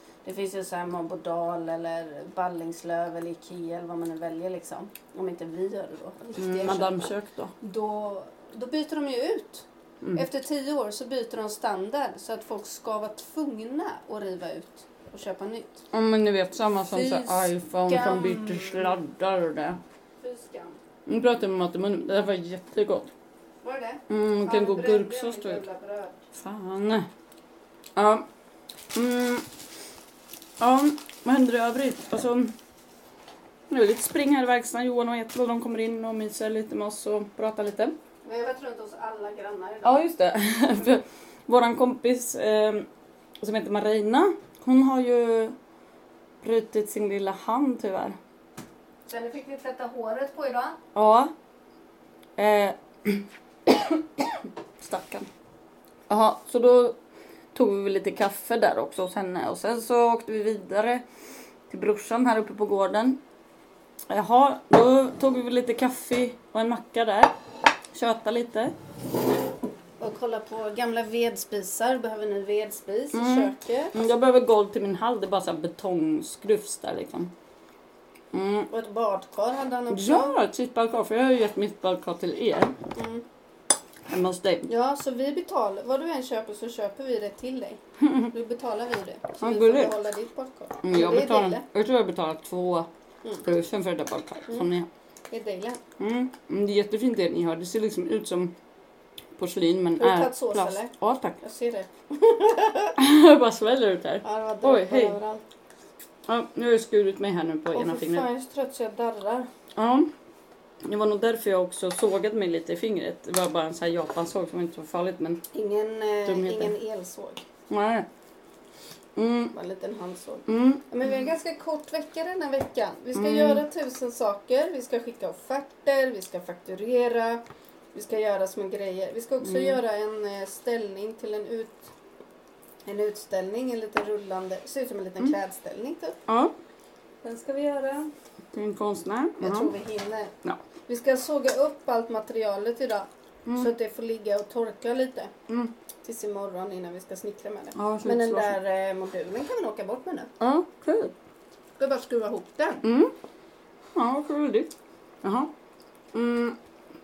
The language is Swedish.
Det finns ju så här Marbodal eller Ballingslöv eller Ikea eller vad man nu väljer liksom. Om inte vi gör det då. Riktiga Mm, köp. Madamekök då. Mm. Då, då byter de ju ut. Efter tio år så byter de standard så att folk ska vara tvungna att riva ut och köpa nytt. Ja men ni vet samma som så här Fy iPhone som skam. byter sladdar och det. Fy skam. Nu pratar vi mat i munnen. Det där var jättegott. Var det det? Mm, det kan Fan, gå brände jag gurksås mitt då. jävla bröd. Fan. Ja. Mm. Ja, vad händer i övrigt? Alltså, nu är lite spring här i verkstaden. Johan och Ethel de kommer in och myser lite med oss och pratar lite. Vi har varit runt hos alla grannar idag. Ja, just det. För Våran kompis eh, som heter Marina, hon har ju brutit sin lilla hand tyvärr. Den fick vi tvätta håret på idag. Ja. Eh. Stackarn. Jaha, så då tog vi väl lite kaffe där också hos henne och sen så åkte vi vidare till brorsan här uppe på gården. Jaha, då tog vi väl lite kaffe och en macka där. Köta lite. Och kolla på gamla vedspisar. Behöver ni vedspis i Mm. köket? Mm, Jag behöver golv till min hall, det är bara så här betongskruffs där liksom. Mm. Och ett badkar hade han också. Ja, ett sitt badkar, för jag har ju gett mitt badkar till er Mm. hemma hos dig. Ja, så vi betalar. Vad du än köper så köper vi det till dig. Då betalar vi det. Så Vad vi gulligt. får behålla ditt badkar. Mm, jag, det är Mm. betalar, Dejle. jag tror jag betalar 2000 för det där badkaret Mm. som ni har. Det är Dejle. Mm. mm, Det är jättefint det ni har. Det ser liksom ut som porslin men Har du är tagit sås, äh, plast. eller? Ja tack. Jag ser det. Jag bara sväller ut här. Ja, det var Oj, droppar hej. överallt. Ja, nu har jag skurit mig här nu på Åh, ena fy fan, fingret. jag är så trött så jag darrar. Ja. Det var nog därför jag också sågade mig lite i fingret. Det var bara en sån här japansåg som inte var farligt men Ingen, eh, Dumheter. ingen elsåg. nej. Mm, Bara en liten handsåg. mm, Ja, Men vi har en ganska kort vecka den här veckan. Vi ska Mm. göra tusen saker. Vi ska skicka offerter, vi ska fakturera, vi ska göra små grejer. Vi ska också Mm. göra en eh, ställning till en, ut, en utställning, en liten rullande, ser ut som en liten Mm. klädställning typ. ja. Den ska vi göra. Till en konstnär. Jag Ja. tror vi hinner. Mm. Ja. Vi ska såga upp allt materialet idag så Mm, att det får ligga och torka lite mm. tills imorgon innan vi ska snickra med det. Ja, Men den slutslås. där eh, modulen kan vi nog åka bort med nu. Ja, kul. Vi bara skruva ihop den. Mm. Ja, vad kul det. Jaha. Mm.